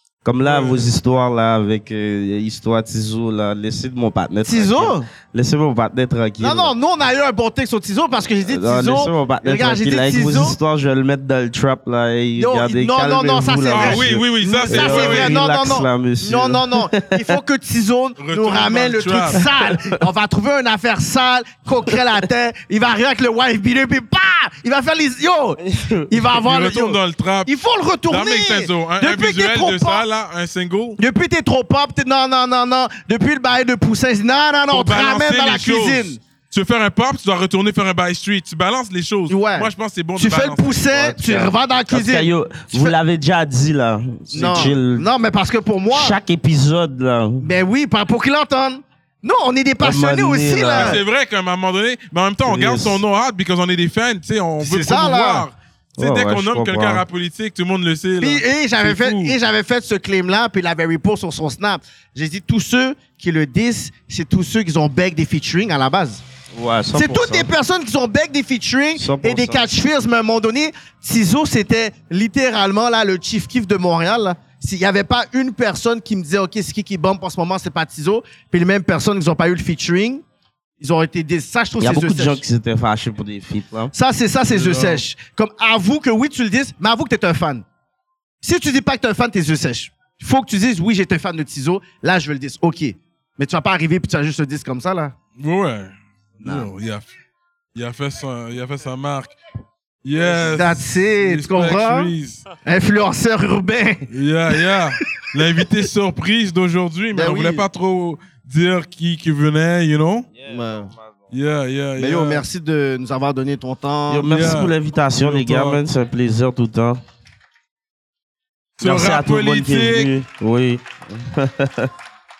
Comme là, vos histoires là, avec euh, histoire Tizo, là, laissez mon partenaire tranquille. Tizo? Laissez mon partenaire tranquille. Non, non, là. nous, on a eu un bon texte sur Tizo parce que j'ai dit Euh, non, laissez Tizo. mon partenaire Regarde, j'ai tranquille. dit Avec Tizo. vos histoires, je vais le mettre dans le trap là. Et Yo, regardez, non, non, non, ça, calmez-vous, c'est là, vrai. Ah monsieur. oui, oui, oui, ça c'est Ça, Euh, vrai. c'est vrai. Non, relax, non, non. là, monsieur. Non, non, non. Il faut que Tizo nous dans ramène le le truc trap. sale. On va trouver une affaire sale, coquerelle la tête. Il va arriver avec le wife beater, puis bah! Il va faire les. Yo! Il va avoir Il le. retourne Yo. dans le trap. Il faut le retourner. Ça make sense, oh. Un, un Depuis qu'il est visuel trop de ça, pop. là, un single. Depuis t'es trop pop, t'es non, non, non, non. Depuis le bail de Poussin, c'est non, non, non, on pour te ramène balancer dans la les choses. cuisine. Tu veux faire un pop, tu dois retourner faire un by street. Tu balances les choses. Ouais. Moi, je pense que c'est bon Tu de fais le balancer. Poussin, tu cas- revends dans la En tout cas, cuisine. yo, vous fais- l'avez déjà dit là. C'est Non, chill. non, mais parce que pour moi, Chaque épisode là. ben oui, pas- pour qu'ils l'entendent. Non, on est des passionnés moment donné, aussi, là. là. C'est vrai qu'à un moment donné, mais en même temps, on Chris. garde son nom hard parce qu'on est des fans, tu sais, on veut C'est ça, promouvoir. Tu sais, Ouais, dès ouais, qu'on je nomme quelqu'un comprends. à la politique, tout le monde le sait. Puis, là. et j'avais C'est fait, fou. et j'avais fait ce claim-là, puis il avait repos sur son snap. J'ai dit, tous ceux qui le disent, c'est tous ceux qui ont bec des featuring à la base. Ouais, 100%. C'est toutes des personnes qui ont bec des featuring 100%. et des catchphrases, mais à un moment donné, Tizo, c'était littéralement là, le chief kiff de Montréal. là. S'il n'y avait pas une personne qui me disait, OK, c'est qui qui bombe en ce moment, c'est pas Tizo. Puis les mêmes personnes, ils ont pas eu le featuring. Ils ont été des. Ça, je trouve Il y a c'est eux beaucoup de sèches. gens qui s'étaient fâchés pour des feats là. Ça, c'est ça, c'est yeux sèches. Comme avoue que oui, tu le dises, mais avoue que t'es un fan. Si tu dis pas que t'es un fan, tes yeux sèches. Faut que tu dises, oui, j'étais fan de Tizo, là, je veux le dire. OK. Mais tu vas pas arriver puis tu vas juste le dire comme ça, là. Ouais. Yo, il, a, il a fait son- il a fait sa marque. Euh, Yes. That's it, tu Respect, comprends? Reese. Influenceur urbain. Yeah, yeah. L'invité surprise d'aujourd'hui, mais Ben on oui. voulait pas trop dire qui, qui venait, you know? Yeah, yeah, yeah. Mais Ben yo, merci de nous avoir donné ton temps. Yo, merci Yeah. pour l'invitation, les gars, Yo, man. C'est un plaisir tout le temps. Sur merci à rap tout le monde qui est politique, venu. Oui,